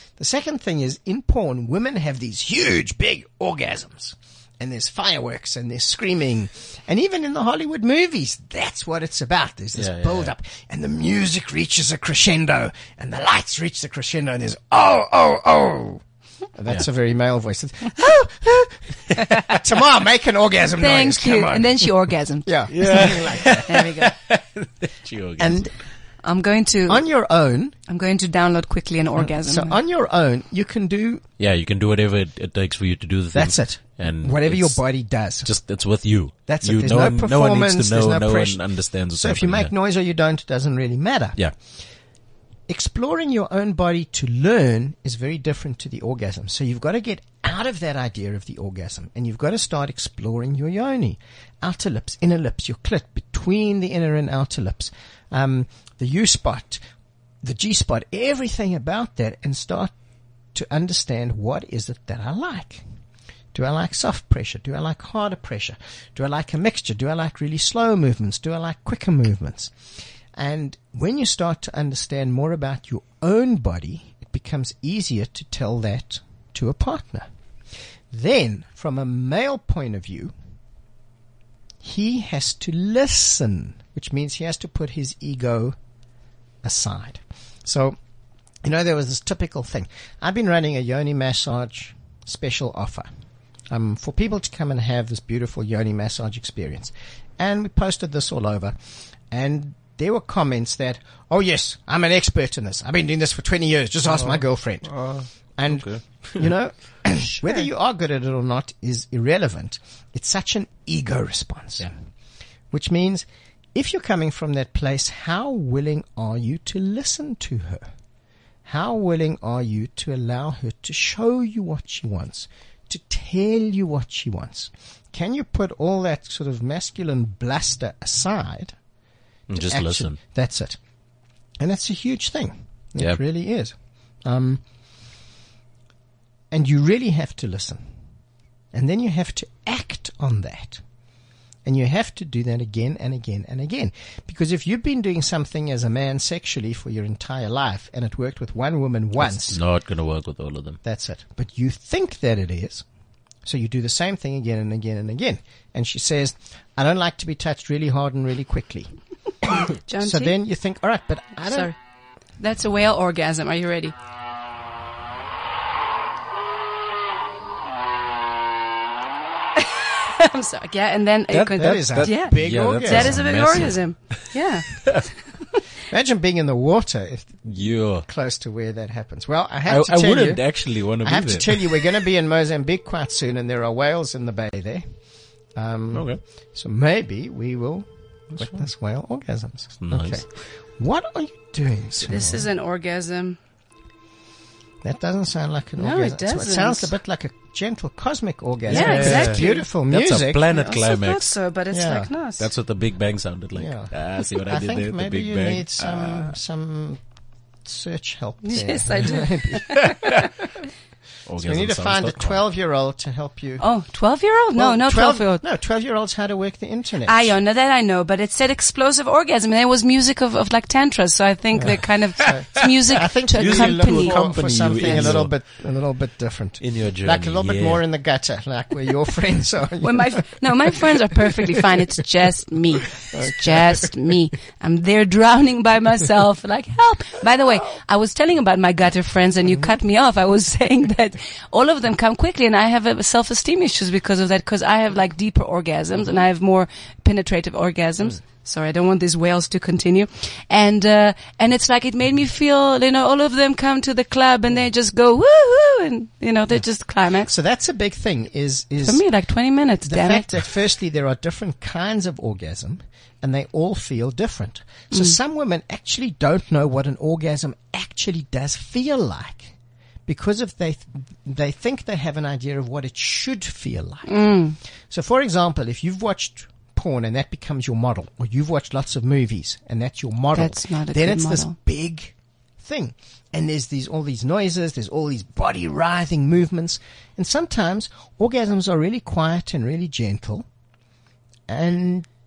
The second thing is in porn, women have these huge big orgasms. And there's fireworks and there's screaming. And even in the Hollywood movies, that's what it's about. There's this Yeah, yeah, build up and the music reaches a crescendo and the lights reach the crescendo and there's oh, oh, oh. That's a very male voice. It's, "Oh, oh." Tamar, make an orgasm noise. Thank you. Come on. And then she orgasmed. yeah. There we go. Geo- And I'm going to, On your own, I'm going to download quickly an orgasm. so on your own, you can do Yeah, you can do whatever it, it takes for you to do the thing. that's it. Mm. And whatever your it's body does. Just it's with you. That's it. you, There's no, no one, no one needs performance, to know. there's no No, pressure. one understands. what's so if you happening make noise or you don't, it doesn't really matter. here. Exploring your own body to learn is very different to the orgasm. So you've got to get out of that idea of the orgasm and you've got to start exploring your yoni, outer lips, inner lips, your clit, between the inner and outer lips, um, the U spot, the G spot, everything about that and start to understand what is it that I like. Do I like soft pressure? Do I like harder pressure? Do I like a mixture? Do I like really slow movements? Do I like quicker movements? And when you start to understand more about your own body, it becomes easier to tell that to a partner. Then, from a male point of view, he has to listen, which means he has to put his ego aside. So, you know, there was this typical thing. I've been running a yoni massage special offer um, for people to come and have this beautiful yoni massage experience. And we posted this all over. And there were comments that, oh yes, I'm an expert in this. I've been doing this for 20 years. Just ask my girlfriend. and, you know, whether you are good at it or not is irrelevant. It's such an ego response. Which means if you're coming from that place, how willing are you to listen to her? How willing are you to allow her to show you what she wants, to tell you what she wants? Can you put all that sort of masculine bluster aside? Yeah, just Action. listen. That's it. And that's a huge thing. It Yep. really is. Um, and you really have to listen. And then you have to act on that. And you have to do that again and again and again. Because if you've been doing something as a man sexually for your entire life and it worked with one woman once, It's not going to work with all of them. that's it. But you think that it is. So you do the same thing again and again and again. And she says, I don't like to be touched really hard and really quickly. John So T? then you think, all right, but I don't. Sorry. That's a whale orgasm. Are you ready? I'm sorry. Yeah, and then you can- that is a yeah. big Yeah, that's orgasm. that is a big Massive. orgasm. Yeah. Imagine being in the water if Yeah. close to where that happens. Well, I I, have to I tell wouldn't you, actually want to I be have there. to tell you, we're going to be in Mozambique quite soon, and there are whales in the bay there. Um, okay. So maybe we will witness whale orgasms. Nice. Okay. What are you doing? Sue? This is an orgasm. That doesn't sound like an No, orgasm. it So doesn't. sounds a bit like a gentle cosmic orgasm. Yeah, It's exactly. Beautiful music. That's a planet I also thought climax. so, but it's Yeah. like not. That's what the Big Bang sounded like. Yeah. Ah, see what I, I did think there? The maybe Big you Bang. Ah, Uh, need some some search help. There. yes, I do. We need to find a 12 year old to help you. Oh, 12 year old? No, Well, no 12 year old. No, 12 year olds how to work the internet. I know that I know, but it said explosive orgasm, and it was music of, of like tantras. So I think they're kind of it's music I think to you really look accompany. company. for, for Company something you a little enjoy. bit, a little bit different. In your journey, like a little bit yeah. more in the gutter, like where your friends are. When my f- no, my friends are perfectly fine. It's just me. It's just me. I'm there drowning by myself. Like help! By the way, I was telling about my gutter friends, and you Mm-hmm. cut me off. I was saying that all of them come quickly, and I have uh, self-esteem issues because of that. Because I have like deeper orgasms, and I have more penetrative Mm. orgasms. Sorry, I don't want these whales to continue. And, uh, and it's like, it made me feel, you know, all of them come to the club and they just go, woo woo, and, you know, they just climax. so that's a big thing is, is For me, like 20 minutes, the damn it. fact that firstly there are different kinds of orgasm and they all feel different. Mm. So some women actually don't know what an orgasm actually does feel like because if they, th- they think they have an idea of what it should feel like. Mm. So for example, if you've watched porn and that becomes your model or you've watched lots of movies and that's your model, That's not a then good it's this model. big thing. And there's these all these noises, there's all these body writhing movements, and sometimes orgasms are really quiet and really gentle, and